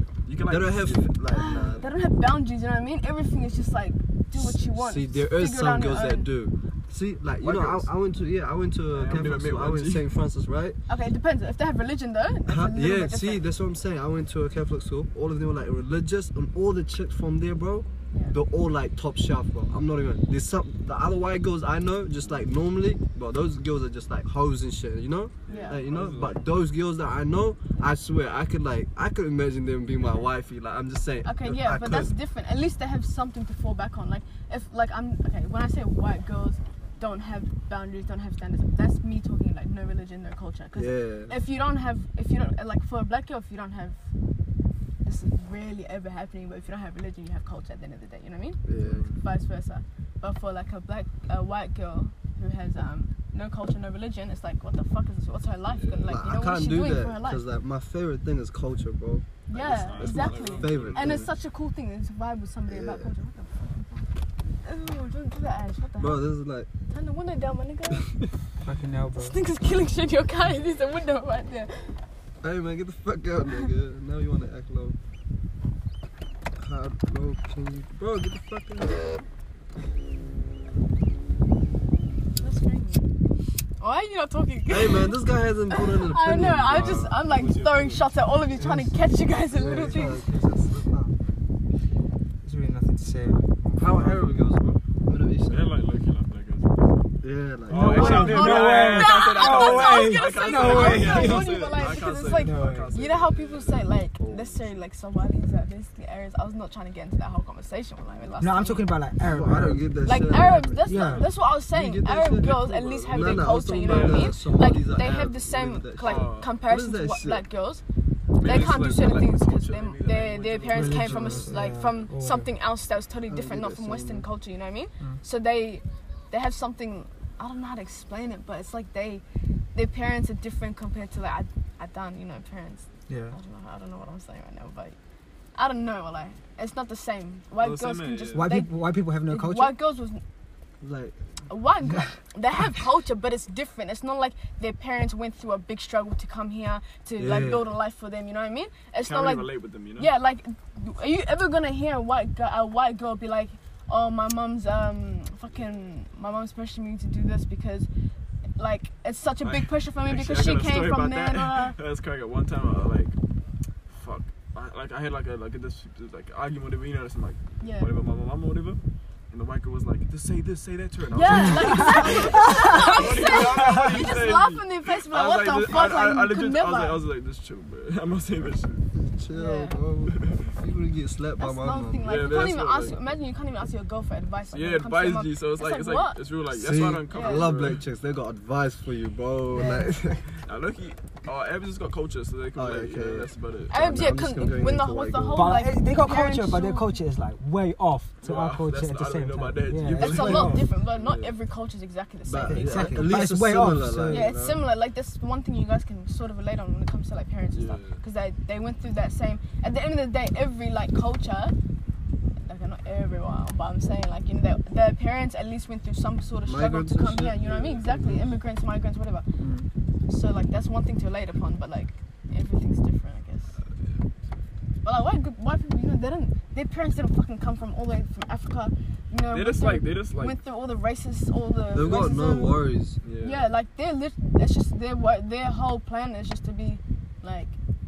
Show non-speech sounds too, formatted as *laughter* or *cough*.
You can like. They don't have see *gasps* it. like. nah. they don't have boundaries. You know what I mean? Everything is just like do what you want. See, there Figure is it some out on girls your that own. do. See, like you White know, girls. I, I went to yeah, I went to Yeah, a I've never Catholic met school. I one, went to G. St. Francis, right? Okay, it depends. If they have religion though, it's Huh? a little Yeah, bit see, different. that's what I'm saying. I went to a Catholic school. All of them were like religious, and all the chicks from there, bro, Yeah. they're all like top shelf, bro. I'm not even. There's some the other white girls I know, just like normally, bro. Those girls are just like hoes and shit, you know. Yeah. Like, you know, Hoes are but those girls that I know, I swear, I could like, I could imagine them being my wifey. Like, I'm just saying. Okay, if yeah, I but could. that's different. At least they have something to fall back on. Like if like I'm okay, when I say white girls don't have boundaries, don't have standards, that's me talking like no religion, no culture. 'Cause Yeah. if you don't have if you don't like for a black girl if you don't have this is rarely ever happening but if you don't have religion you have culture at the end of the day you know what i mean Yeah. vice versa but for like a black a white girl who has um no culture no religion it's like what the fuck is this what's her life gonna- like Like, you know I what is can't she do doing for her that life because like my favorite thing is culture, bro. yeah not- it's not exactly Favorite. and thing. it's such a cool thing to vibe with somebody about Yeah. culture what the fuck? Ew, don't do that, Ash. What the Bro, hell? this is like Turn the window down, my nigga. *laughs* *laughs* Fucking hell, bro. this nigga's killing shit in your car. *laughs* There's a window right there. Hey man, get the fuck *laughs* out, nigga. Now you wanna act low. How low can you, bro? Get the fuck out. That's crazy. Why are you not talking? hey man, *laughs* this guy hasn't put in an opinion. I know. I bro. just *laughs* I'm like What's your throwing opinion? shots at all of you, trying to catch you guys a Yeah, little he's trying bit. to catch us. There's really nothing to say. How are Arab girls, bro? Middle Eastern. They're like low-key like black girls. Yeah, like. Oh, actually, actually, no no way. way. I was I gonna can't say that. say that. I was gonna I can't say say that. I that. I can't can't say say that. that. I can't say You know how that. people say like let's say like Somalis are basically Arabs. I was not trying to get into that whole conversation when I last. No, time. I'm talking about like Arab. I don't get that Like shit. Arabs, that's Yeah. not, that's what I was You saying. get that shit, Arab they're girls cool, at bro. least have No, their no, I was culture, talking you know what I about, mean? uh, Like Somalis are they have Arabs, the we same get that uh, like shit. Oh. comparisons to What is that what shit? black girls. Maybe They it's can't do like certain black things because they, culture, maybe their like their religion. parents came from a, s- Religion, like yeah, from or- something else that was totally uh, I don't different, get not that from shit, Western man. culture. You know what I mean? Mm. So they they have something. I don't know how to explain it, but it's like they their parents are different compared to like I Adan. You know, parents. I Yeah. don't know. I don't know what I'm saying right now, but I don't know. Like it's not the same. White Well, girls same, can yeah, just yeah. White they- people. White people have no culture. White girls was Like, white girl, they have culture, but it's different. It's not like their parents went through a big struggle to come here to like Yeah. build a life for them. You know what I mean? It's Can't not really like relate with them, you know? yeah, like are you ever gonna hear a white girl, a white girl be like, oh my mom's um fucking my mom's pressuring me to do this because like it's such a big pressure for me Actually, because I she got a came story from about there. *laughs* And, uh, that. That's correct. At one time, I like, *laughs* fuck, I, like I had like a like a this like argument with you know, and like yeah. whatever, my mom or whatever, and the white girl was like, just say this, say that to her. And I was Yeah, *laughs* like exactly. like, what do You *laughs* you just saying? laugh in their face, but I was what like, the this- fuck? I, I, I, Like you legit- could I was like, I never. was like, this chill, bro. *laughs* I'm not saying that shit. chill, Yeah. bro. You gonna get slapped by That's my another mom. thing. Like Yeah, you but can't that's even what, ask. like- imagine you can't even ask your girl for advice. Like, Yeah, when it comes to your advice mom. G. So it's like, it's like, what? it's real like. See, That's why I don't come. I love black chicks. They got advice for you, bro. Yeah. Like, *laughs* Now look, he, oh, Evans has got culture, so they can Oh, relate. okay. yeah, that's about it. Arabs, no, yeah, I'm just con- comparing when it the, to what's white the whole girls. But like like, they got culture, parents but their show- culture is like way off to Wow, our culture that's- at I the don't same know time. about that. Yeah, You It's It's a way lot off. different, but not Yeah. every culture is exactly the same. but, Exactly. At But least it's it's way off, similar. so- like, yeah, you it's know? similar. Like that's one thing you guys can sort of relate on when it comes to like parents and stuff, Yeah. because they they went through that same. At the end of the day, every like culture, like not everyone, but I'm saying like you know their, their parents at least went through some sort of struggle Migrants to and come shit, here. You know what I mean? yeah. Exactly, immigrants, migrants, whatever. Mm. So like that's one thing to relate upon, but like everything's different, I guess. Uh, But like white, gr- white people, you know, they don't. Their parents didn't fucking come from all the way from Africa. You know, They're went just through- like, they're just like. went through all the racists, all the. They've got no racism. worries. Yeah, like they're lit. It's just their wo- their whole plan is just to be, like,